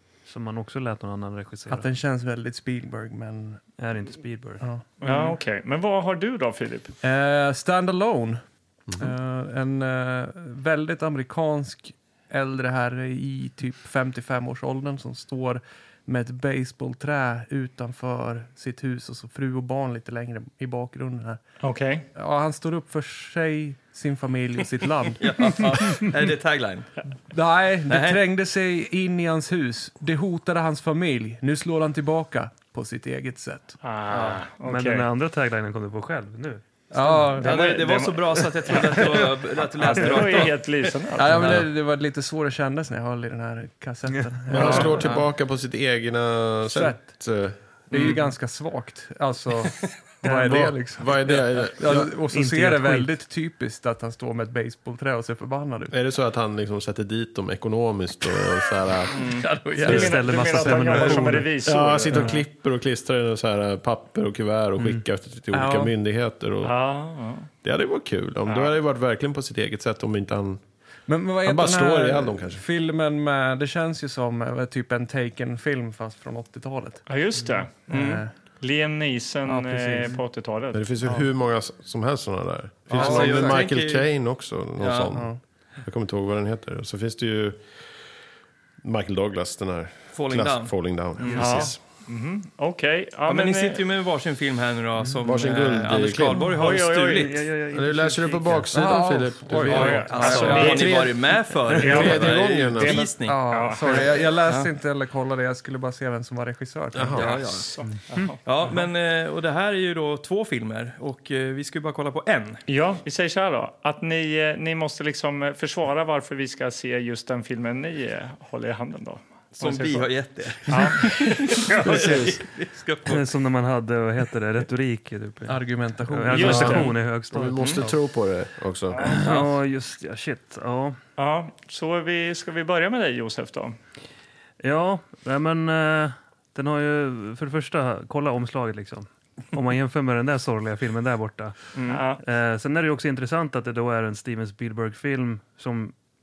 som man också lät någon annan regissera. Att den känns väldigt Spielberg men Är det inte Spielberg? ja. Ja, okej. Men vad har du då, Filip? Eh, Stand Alone. Eh, en eh, väldigt amerikansk äldre herre i typ 55-årsåldern som står med ett baseballträ utanför sitt hus och så fru och barn lite längre i bakgrunden här. Okej. Ja, han står upp för sig, sin familj och sitt land. Är det tagline? Nej, det Nej. trängde sig in i hans hus. Det hotade hans familj. Nu slår han tillbaka på sitt eget sätt. Ah, okej. Men den andra taglinen kom du på själv nu. Ja, Ja, det, det var så bra så att jag trodde att du, var- att du läste Det var rakt ju av. helt lysande. alltså. ja, men det, det var lite så det kändes när jag höll i den här kassetten. Men han slår tillbaka på sitt egna Sätt. sätt. Eh, Det är ju ganska svagt. Alltså, vad är det vad- liksom? Vad är det? Är det, Ja, och så inte ser det helt skit. väldigt typiskt att han står med ett baseballträ och ser förbannad ut. är det så att han liksom sätter dit dem ekonomiskt? Och så här, eh, Du menar- ställer du menar massa att han jobbar som prenumerationer. revisor? ja, Mm. han sitter och klipper och klistrar i så här eh, papper och kuvert och skickar till till olika Ja. myndigheter. Och, Ja, ja. Det hade ju varit kul. Om, Då hade det varit verkligen på sitt eget sätt om inte han... Men, men vad Han bara heter den här slår ihjäl dem kanske. Filmen med, det känns ju som eh, typ en taken-film fast från 80-talet. ja, just det. Mm. Eh, Liam Neeson Ja, precis. eh, på 80-talet. Men det finns ju hur många som helst sådana där. Det finns Ja, någon med jag Michael tänker ju- Caine också. Någon Ja, sån. ja. Jag kommer inte ihåg vad den heter. Och så finns det ju Michael Douglas, den här... Falling klass- down. Falling down. Mm. Ja. Precis. Mhm. Okej. Ja, Ja, men ni eh, sitter ju med varsin film här nu Mm. då som Varsin guld- eh, Anders Karlborg har oj, oj, oj, stulit. oj, oj, oj. Men Du läser du på baksidan, Ja. Filip. Du Oj, vet. oj, oj. Alltså, Ja, har ni tre- varit med för? Ja, tredje gången. Visning. Ja, sorry. Jag, jag läste inte eller kollade, jag skulle bara se vem som var regissör. Ja, Mm. ja. Så. Ja, men, eh, och det här är ju då två filmer och eh, vi ska ju bara kolla på en. Ja, vi säger så här då. Att ni, eh, ni måste liksom eh, försvara varför vi ska se just den filmen ni eh, håller i handen då. Om Som man säger vi så. har gett det. Ja. Precis. Vi ska få- Som när man hade, vad heter det, retorik. Typ. Argumentation. Ja, Just det. Argumentation i Och vi högstadiet. Mm. måste tro på det också. Ja, just ja, shit. Ja, Ja, så är vi, ska vi börja med dig Josef då? ja nej, men eh, den har ju, för det första, kolla omslaget liksom. Om man jämför med den där sorgliga filmen där borta. Ja. Eh, sen är det ju också intressant att det då är en Steven Spielberg-film som